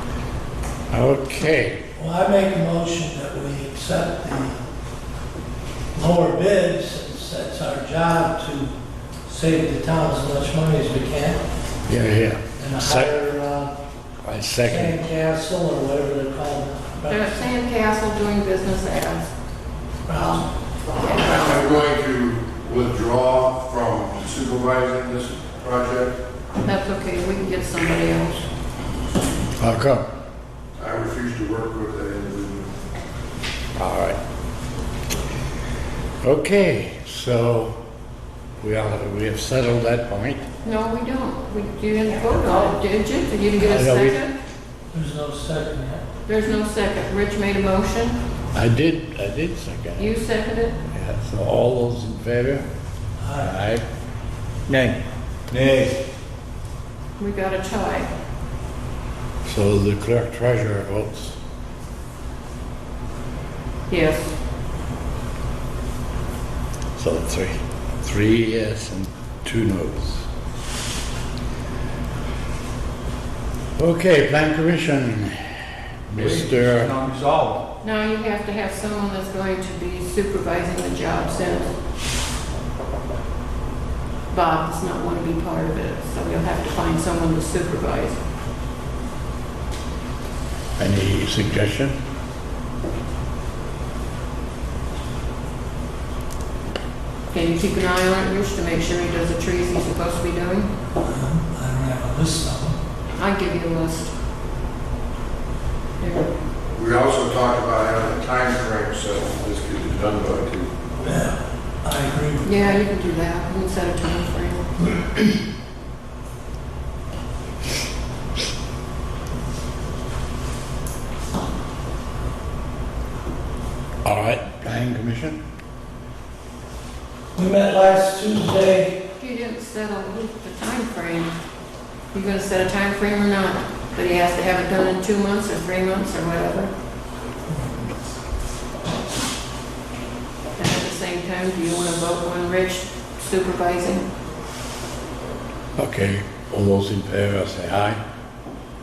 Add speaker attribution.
Speaker 1: Okay,
Speaker 2: Well, I make a motion that we accept the lower bid, since that's our job to save the town as much money as we can,
Speaker 1: yeah, yeah.
Speaker 2: and
Speaker 1: Sec-
Speaker 2: hire, uh,
Speaker 1: I second.
Speaker 2: Sandcastle or whatever they're called.
Speaker 3: They're at Sandcastle doing business as, Um,
Speaker 2: Brown.
Speaker 4: I'm going to withdraw from supervising this project.
Speaker 3: that's okay, we can get somebody else.
Speaker 1: How come?
Speaker 4: I refuse to work with that individual.
Speaker 1: All right. Okay, so we are, we have settled that point.
Speaker 3: No, we don't. We, you didn't vote on it, did you? Did you get a
Speaker 1: I know we-
Speaker 3: second?
Speaker 2: There's no second yet.
Speaker 3: There's no second. Rich made a motion.
Speaker 1: I did, I did second. it.
Speaker 3: You seconded?
Speaker 1: Yeah, so all those in favor?
Speaker 2: Aye.
Speaker 1: Aye.
Speaker 5: Nay.
Speaker 6: Nay.
Speaker 3: We got a tie.
Speaker 1: So the clerk treasurer votes.
Speaker 3: Yes.
Speaker 1: So three, three yes and two noes. Okay, plan commission, Mr.
Speaker 6: Not resolved.
Speaker 3: Now you have to have someone that's going to be supervising the job since Bob does not want to be part of it, so you'll have to find someone to supervise.
Speaker 1: Any suggestion?
Speaker 3: Can you keep an eye on it, Rich, to make sure he does the trees he's supposed to be doing?
Speaker 2: I don't have a list of them.
Speaker 3: I'll give you a list. There.
Speaker 4: We also talked about having a timeframe set, this could be done by two.
Speaker 2: Yeah, I agree. with
Speaker 3: Yeah, you can do that, we can set a time frame.
Speaker 1: All right, planning commission?
Speaker 2: you. We met last Tuesday,
Speaker 3: You didn't set a, the time frame. You gonna set a time frame or not? But he has to have it done in two months or three months or whatever. And at the same time, do you wanna vote on Rich supervising?
Speaker 1: Okay, all those in favor say aye.